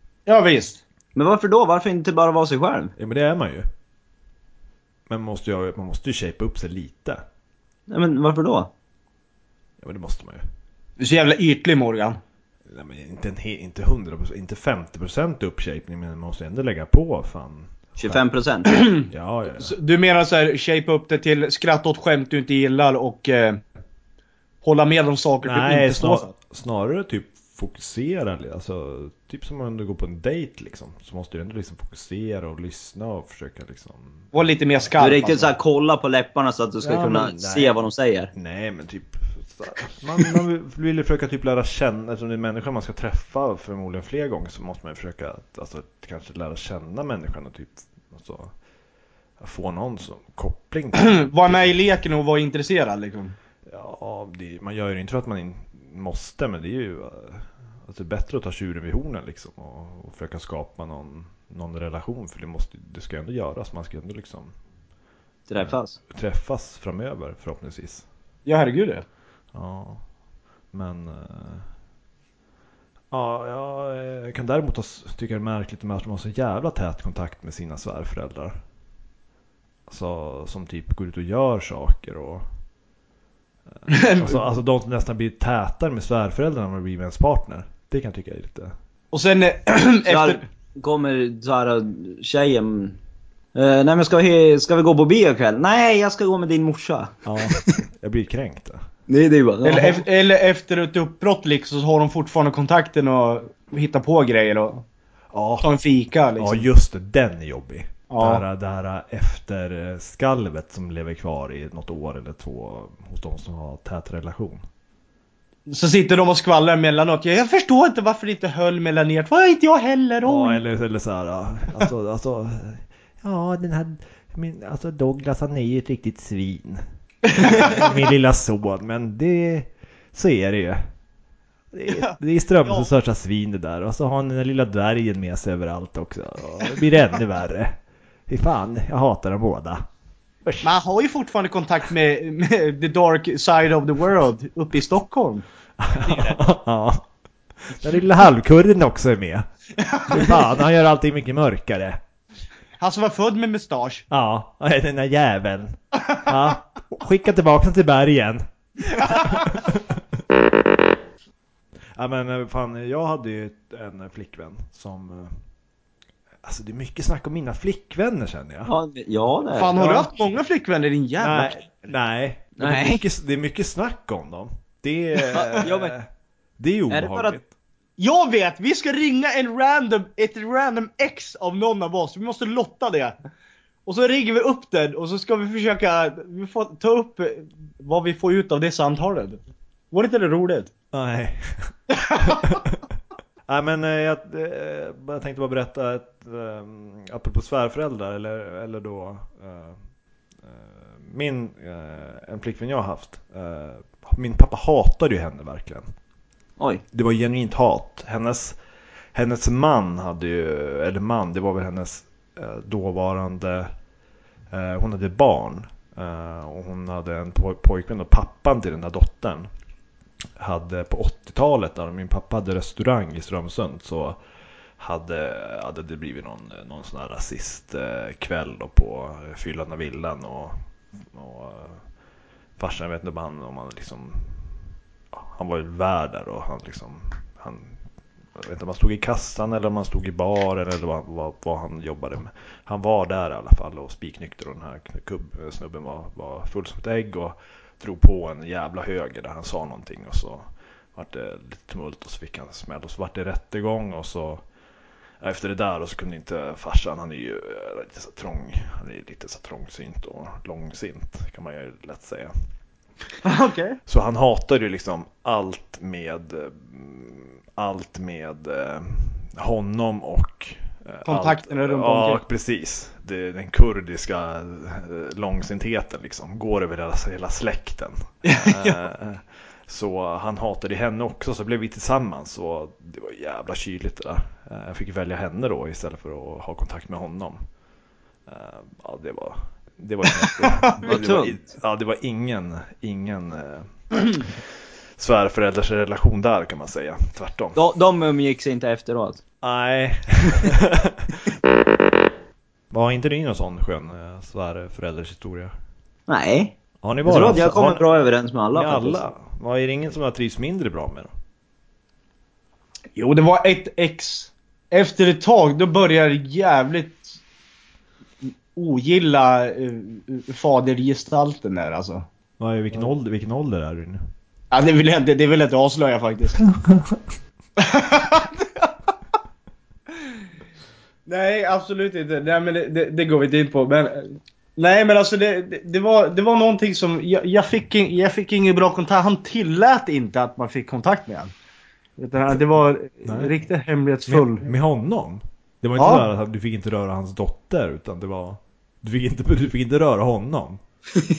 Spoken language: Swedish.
Ja, visst. Men varför då? Varför inte bara vara sig själv? Ja, men det är man ju. Men man måste ju, man måste ju shapea upp sig lite. Nej men varför då? Ja, men det måste man ju. Du är så jävla ytlig Morgan. Nej, men inte, en, he- inte 100%, inte 50% uppshapning, men man måste ändå lägga på fan. 25%? Ja, ja, ja. Så Du menar så här, shape upp det till skratta åt skämt du inte gillar och eh, hålla med om saker du Nej, inte står snar, för? snarare typ fokusera. li- Alltså, typ som om du går på en dejt liksom. Så måste du ändå liksom fokusera och lyssna och försöka liksom. Var lite mer Du skarp. är riktigt alltså. såhär kolla på läpparna så att du ska Ja, kunna men nej. se vad de säger. Nej, men typ. så här, Man, man vill- vill ju försöka typ lära känna, eftersom det är människor man ska träffa förmodligen fler gånger så måste man ju försöka att, alltså, kanske lära känna människan och typ alltså, få någon som, koppling till. Var med i leken och var intresserad liksom. Ja, det, man gör ju inte för att man in, måste, men det är ju eh, alltså, bättre att ta tjuren vid hornen liksom och, och försöka skapa någon, någon relation för det, måste, det ska ju ändå göras. Man ska ju ändå liksom Träffas. träffas framöver förhoppningsvis. Ja herregud ja. Ja, men... eh, Ja, jag eh, kan däremot ha s- tycka det är märkligt med att de har så jävla tät kontakt med sina svärföräldrar. Alltså, som typ går ut och gör saker och... eh, Alltså, alltså de som nästan blir tätare med svärföräldrarna än vad de blir med ens partner. Det kan jag tycka är lite... Och sen eh, efter... Där kommer så här tjejen. Eh, nej men ska vi, ska vi gå på bio ikväll? Nej, jag ska gå med din morsa. Ja, jag blir kränkt. Nej, det är bara, Eller, ef- eller efter ett uppbrott liksom så har de fortfarande kontakten och hittar på grejer och Ja, tar en fika ja liksom. just det. Den är jobbig. Ja. Det, här, det här efterskalvet som lever kvar i något år eller två hos de som har tät relation. Så sitter de och skvallrar emellanåt. Jag, jag förstår inte varför det inte höll mellan er. Var inte jag heller? Ja, Oj. eller, eller så här. ja. Alltså, alltså, ja, den här... Min, alltså Douglas han är ju ett riktigt svin. Min lilla son, men det... Så är det ju. Det är, det är strömmen som största svin det där. Och så har han den där lilla dvärgen med sig överallt också. Och det blir ännu värre. Fy fan, jag hatar dem båda. Man har ju fortfarande kontakt med, med the dark side of the world uppe i Stockholm. ja. Den lilla halvkurden också är med. Fy fan, han gör allting mycket mörkare. Han som var född med mustasch. Ja, den där jäveln. Ja. Skicka tillbaka den till bergen. ja men eh, fan, jag hade ju ett- en eh, flickvän som... eh, Alltså det är mycket snack om mina flickvänner känner jag. ja, ja, det är Fan det. har du Ja. haft många flickvänner din jävla nej, nej. Det, Nej. är mycket, det är mycket snack om dem. Det är, Ja, men- det är Är det för att- obehagligt. Jag vet! Vi ska ringa en random, ett random ex av någon av oss. Vi måste lotta det. Och så ringer vi upp den och så ska vi försöka vi får ta upp eh, vad vi får ut av det samtalet. Var inte det roligt? Nej. Nej men eh, jag, eh, jag tänkte bara berätta ett, eh, apropå svärföräldrar eller, eller då eh, eh, min, eh, en flickvän jag har haft. Eh, min pappa hatade ju henne verkligen. Oj. Det var genuint hat. Hennes, hennes man hade ju, eller man, det var väl hennes eh, dåvarande, eh, hon hade barn. Eh, och hon hade en poj- pojkvän och pappan till den här dottern. Hade på 80-talet, där min pappa hade restaurang i Strömsund, så hade, hade det blivit någon, någon sån här rasistkväll då på eh, fyllan av villan. Och, och eh, farsan, jag vet inte om han, om han liksom han var ju värd där och han liksom han, jag vet inte om han stod i kassan eller om han stod i baren eller vad, vad, vad han jobbade med. Han var där i alla fall och spiknykter och den här kubb, snubben var, var full som ett ägg och drog på en jävla höger där han sa någonting och så vart det lite tumult och så fick han en smäll och så vart det rättegång och så efter det där och så kunde inte farsan, han är ju eh, lite så trång, han är lite så trångsynt och långsint kan man ju lätt säga. Okej. Så han hatar ju liksom allt med mm, allt med eh, honom och eh, Kontakterna allt, runt Ja, omkring. precis. Det, den kurdiska eh, långsintheten liksom går över hela, hela släkten. Eh, Så han hatade henne också, så blev vi tillsammans och det var jävla kyligt det där. Eh, Jag fick välja henne då istället för att ha kontakt med honom. Eh, Ja, det var... Det var, det var, det var, tungt. ja, det var ingen, ingen eh, svärförälders relation där kan man säga. Tvärtom. De, de umgicks inte efteråt. Nej. Var inte det någon sån skön eh, svärförälders historia? Nej. Har ni Jag tror att har jag kommer ni- bra överens med alla ni faktiskt. alla? Vad är det ingen som har trivs mindre bra med då? Jo, det var ett ex. Efter ett tag, då börjar jag jävligt ogilla eh, fadergestalten där alltså. Vad är, vilken, ålder, vilken ålder är du nu? Ja, det vill jag inte, det vill jag inte avslöja faktiskt. nej, absolut inte. Nej, men det, det, det går vi inte in på. Men, nej, men alltså det, det, det, var, det var någonting som... Jag, jag, fick, in- jag fick ingen bra kontakt. Han tillät inte att man fick kontakt med honom. Utan det var Nej. riktigt hemlighetsfull. Med, med honom? Det var inte Ja. så här att du fick inte röra hans dotter utan det var... Du fick inte, du fick inte röra honom.